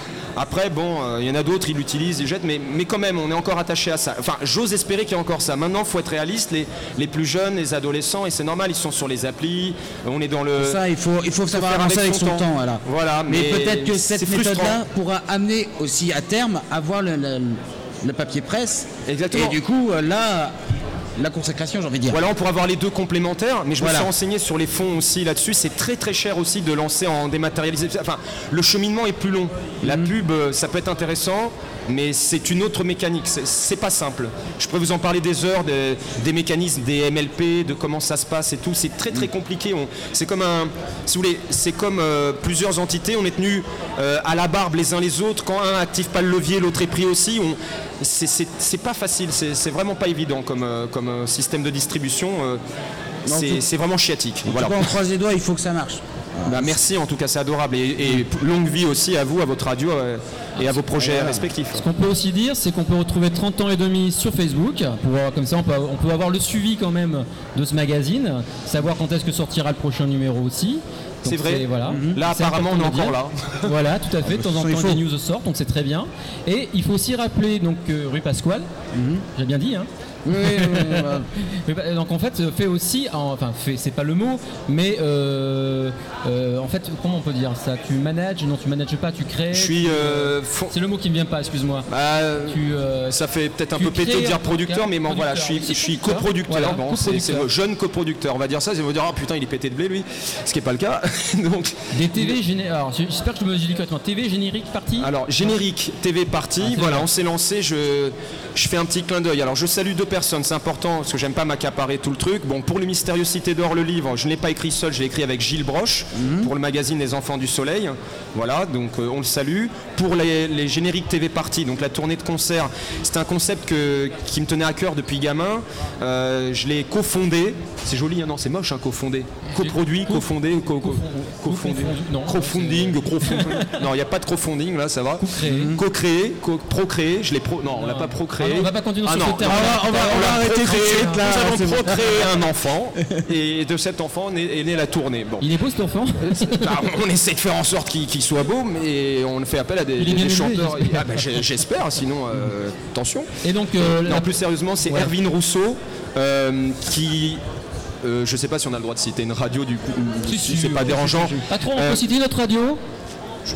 Après, bon, euh, il y en a d'autres, ils l'utilisent, ils jettent, mais, mais quand même, on est encore attaché à ça. Enfin, j'ose espérer qu'il y a encore ça. Maintenant, il faut être réaliste, les, les plus jeunes, les adolescents, et c'est normal, ils sont sur les applis, on est dans le... Ça, il faut, il faut savoir faire avancer avec son temps. temps. voilà. Voilà, mais, mais peut-être que cette méthode-là pourra amener aussi à terme à voir le, le- le papier presse. Exactement. Et du coup, euh, là, la consécration, j'ai envie de dire. Voilà, on pourra avoir les deux complémentaires, mais je Voilà. me suis renseigné sur les fonds aussi là-dessus. C'est très très cher aussi de lancer en dématérialisé. Enfin, le cheminement est plus long. La Mhm. pub, euh, ça peut être intéressant, mais c'est une autre mécanique. C'est- pas simple. Je pourrais vous en parler des heures, des, des mécanismes, des MLP, de comment ça se passe et tout. C'est très très compliqué. On- C'est comme un, si vous voulez, c'est comme euh, plusieurs entités. On est tenus euh, à la barbe les uns les autres. Quand un active pas le levier, l'autre est pris aussi. C'est- pas facile. C'est vraiment pas évident comme, euh, comme système de distribution. c'est vraiment chiatique. Voilà. on croise les doigts, il faut que ça marche. Bah, merci en tout cas, c'est adorable. Et, et longue vie aussi à vous, à votre radio euh, et à vos projets respectifs. Ce qu'on peut aussi dire, c'est qu'on peut retrouver 30 ans et demi sur Facebook. Pour comme ça, on peut, on peut avoir le suivi quand même de ce magazine, savoir quand est-ce que sortira le prochain numéro aussi. C'est vrai. Voilà. Là, C'est apparemment, on est encore dire. Voilà, tout à fait. De temps en temps, des news sortent, donc c'est très bien. Et il faut aussi rappeler donc que rue Pasquale, j'ai bien dit, hein, Oui, oui, oui, donc en fait euh, fait aussi, en- enfin fait c'est pas le mot, mais euh, euh, en fait comment on peut dire ça? Tu manages? Non, tu manages pas, tu crées? Je suis. euh, fond- C'est le mot qui me vient pas, excuse-moi. bah, euh, ça fait peut-être un peu pété de dire producteur, mais bon, voilà, je suis, je suis Producteur. coproducteur. Voilà, bon, c'est le jeune coproducteur, on va dire ça. Ils vont dire, oh putain, il est pété de blé lui, ce qui n'est pas le cas. Donc, Des TV génériques. Alors j'espère que je me dis correctement. TV générique partie. Alors, générique TV parti, Ah, voilà, bien. on s'est lancé, je, je fais un petit clin d'œil. Alors, je salue deux personnes, c'est important, parce que j'aime pas m'accaparer tout le truc. Bon, pour les Mystérieuses Cités d'Or, le livre, je ne l'ai pas écrit seul, je l'ai écrit avec Gilles Broche, Mhm. pour le magazine Les Enfants du Soleil. Voilà, donc euh, on le salue. Pour les génériques TV Party, donc la tournée de concert. C'est un concept que- qui me tenait à cœur depuis gamin. Euh, je l'ai cofondé. C'est joli, hein, non, c'est moche, hein, cofondé. Coproduit, cofondé, co- co- cofondé. Non, Crowdfunding, crowdfunding. Non, il n'y a pas de crowdfunding là, ça va. Co-créé. Co-créé, co- procréé. Je l'ai pro. Non, on l'a pas procréé. Ah non, on va pas continuer sur non, ce terrain. non, On va- on va- on va l'a arrêter tout de procréé. suite, là, Nous avons bon. procréé un enfant et de cet enfant est, est née la tournée. Bon. Il est beau cet enfant Bah, on essaie de faire en sorte qu'il soit beau, mais on fait appel à des, chanteurs. j'espère. Ah, bah, J'espère, sinon euh, attention. Et donc, euh, Non, la- plus sérieusement, c'est Ouais. Erwin Rousseau euh, qui. euh, je sais pas si on a le droit de citer une radio du coup, ou Si, si si, c'est pas euh, dérangeant. Patron, on Euh, peut citer notre radio?